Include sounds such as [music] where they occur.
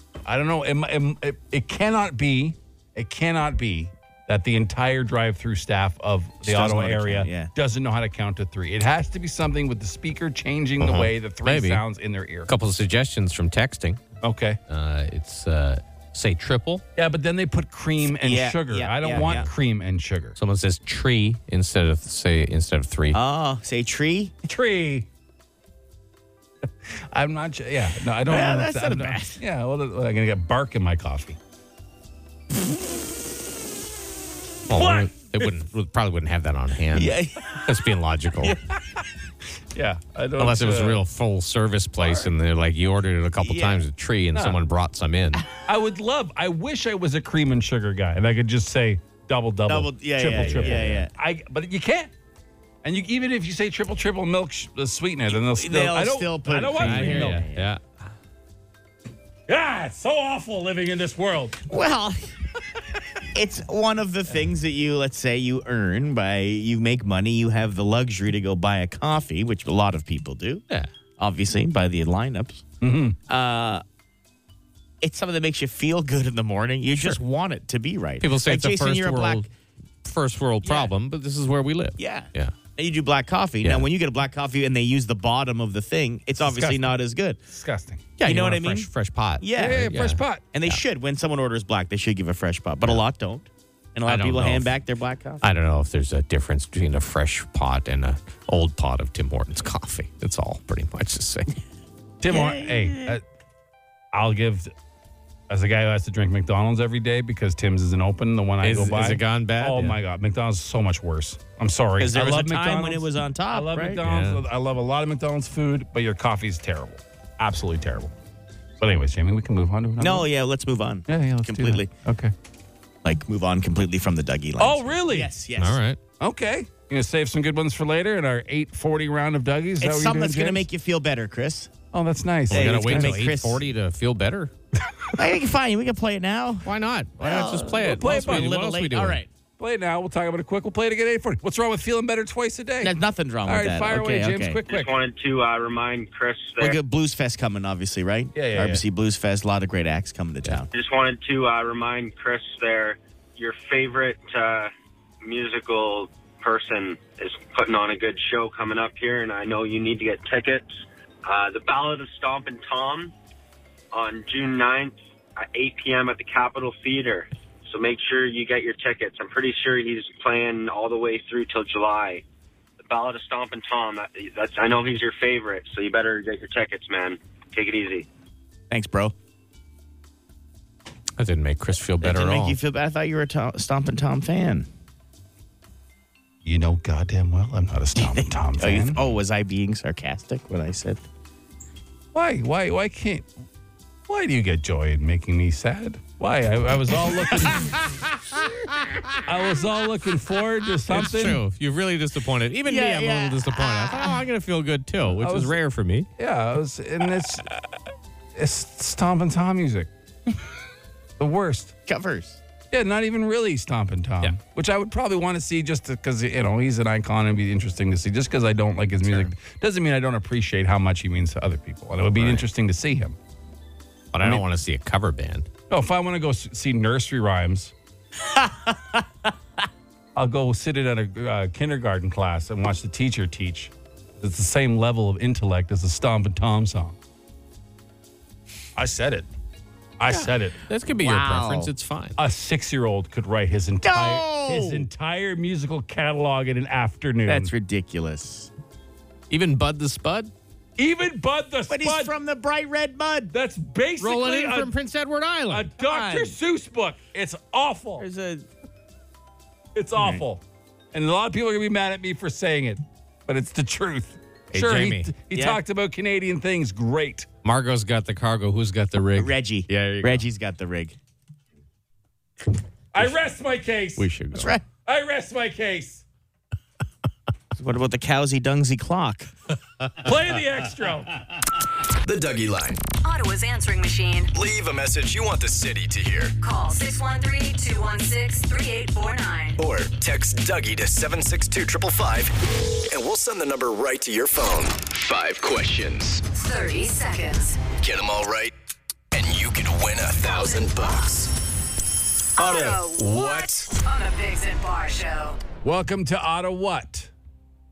I don't know. It, mi- it, mi- it, it cannot be. It cannot be that the entire drive-through staff of the Just doesn't auto know how to area count, yeah. doesn't know how to count to three. It has to be something with the speaker changing Uh-huh. the way the three Maybe. sounds in their ear. A couple of suggestions from texting. Okay. Uh, it's uh, say triple. Yeah, but then they put cream and Yeah, sugar. yeah, I don't yeah, want yeah. cream and sugar. Someone says tree instead of say instead of three. Oh, say tree. Tree. [laughs] I'm not. su- Yeah, no, I don't. Yeah, know that's I'm not bad. Yeah, well, I'm gonna get bark in my coffee. Well, They wouldn't would- probably wouldn't have that on hand. Yeah. That's being logical. Yeah, I don't. Unless it was uh, a real full service place and they're like you ordered it a couple Yeah. times a tree and someone brought some in. I would love. I wish I was a cream and sugar guy, and I could just say double, double, Double- yeah, triple, yeah, triple. yeah, yeah. I, but you can't. And you, even if you say triple, triple milk sh- uh, sweetener, then they'll still. They'll I don't, still put I don't it- want I cream hear milk. Yeah. yeah. Yeah, it's so awful living in this world. [laughs] Well, it's one of the things that you, let's say, you earn by you make money. You have the luxury to go buy a coffee, which a lot of people do. Yeah. Obviously, by the lineups. Mm-hmm. Uh, it's something that makes you feel good in the morning. You just want it to be right. People say Like, it's a Jason, 1st you're world a black. first world problem, but this is where we live. Yeah. Yeah. And you do black coffee. Yeah. Now, when you get a black coffee and they use the bottom of the thing, it's obviously disgusting. not as good. Disgusting. Yeah, you, know what want I a mean? Fresh, fresh pot. Yeah. Yeah, yeah. fresh pot. And they should. When someone orders black, they should give a fresh pot, but a lot don't. And a I lot of don't people know hand if- back their black coffee. I don't know if there's a difference between a fresh pot and an old pot of Tim Hortons coffee. That's all pretty much the same. Tim, Hor- hey, uh, I'll give. As a guy who has to drink McDonald's every day because Tim's isn't open, the one I Is- go by. is it gone bad? Oh Yeah. my God, McDonald's is so much worse. I'm sorry. Because there I was a love time when McDonald's. it was on top. I love right? McDonald's. I love a lot of McDonald's food, but your coffee's terrible. Absolutely terrible. But anyways, Jamie, we can move on to another. No, one. yeah, let's move on. yeah, yeah, let's do that. completely. Okay. Like move on completely from the Dougie line. Oh, really? yes, yes. All right. Okay. You gonna save some good ones for later in our 8:40 round of Dougies. Is that what It's you're something doing, that's going to James? make you feel better, Chris. Oh, that's nice. Hey, We gotta it's wait gonna until make Chris- 840 to feel better. I think fine. We can play it now. Why not? Why not just play We'll it? play it, What else but we- a what little else we late. doing? All right. Play it now. We'll talk about it quick. We'll play it again at 8:40. What's wrong with feeling better twice a day? There's nothing wrong All with right, that. fire okay, away, James. okay. Quick, quick. Just wanted to uh, remind Chris We there. got Blues Fest coming, obviously, right? Yeah, yeah, yeah. RBC Blues Fest. A lot of great acts coming to town. Just wanted to uh, remind Chris there. Your favorite uh, musical person is putting on a good show coming up here, and I know you need to get tickets. Uh, the Ballad of Stomp and Tom on June 9th at 8 p.m. at the Capitol Theater. So make sure you get your tickets. I'm pretty sure he's playing all the way through till July. The Ballad of Stomp and Tom. That, that's I know he's your favorite, so you better get your tickets, man. Take it easy. Thanks, bro. That didn't make Chris feel That better didn't at make all. you feel bad. I thought you were a Tom, Stompin' Tom fan. You know goddamn well I'm not a Stompin' Tom [laughs] Oh, you- fan. oh, was I being sarcastic when I said? Why? Why? Why can't? Why do you get joy in making me sad? Why? I, I was all looking. I was all looking forward to That's something. true. You're really disappointed. Even me, Yeah, Oh, I'm a yeah. little disappointed. I thought, oh, I'm going to feel good too, which was- is rare for me. Yeah, I was, and it's it's stomping Tom music. the worst. Covers. Yeah, not even really stomping Tom, Yeah. which I would probably want to see just because you know he's an icon and be interesting to see. Just because I don't like his music doesn't mean I don't appreciate how much he means to other people, and it would be interesting to see him. But I don't want to see a cover band. No, if I want to go s- see nursery rhymes, [laughs] I'll go sit in at a uh, kindergarten class and watch the teacher teach. It's the same level of intellect as the Stomp and Tom song. I said it. I said it. This could be your Wow. preference. It's fine. A six-year-old could write his entire No! his entire musical catalog in an afternoon. That's ridiculous. Even Bud the Spud? even Bud the But Spud. he's from the bright red mud. that's basically Rolling in a, from Prince Edward a Island. Dr. Seuss book. It's awful. There's a It's awful. And a lot of people are going to be mad at me for saying it, but it's the truth. Hey, sure, Jamie. he, he Yeah. talked about Canadian things. Great. Margot's got the cargo. Who's got the rig? Reggie. Yeah, there you go. Reggie's got the rig. I rest my case. We should go. That's right. I rest my case. What about the cowsy dungsy clock? Play the extra. The Dougie Line. Ottawa's answering machine. Leave a message you want the city to hear. Call 613 216 3849. Or text Dougie to 762 and we'll send the number right to your phone. Five questions. 30 seconds. Get them all right, and you could win a thousand bucks. Otto, what? On the Bigs and Bar Show. Welcome to Ottawa. What?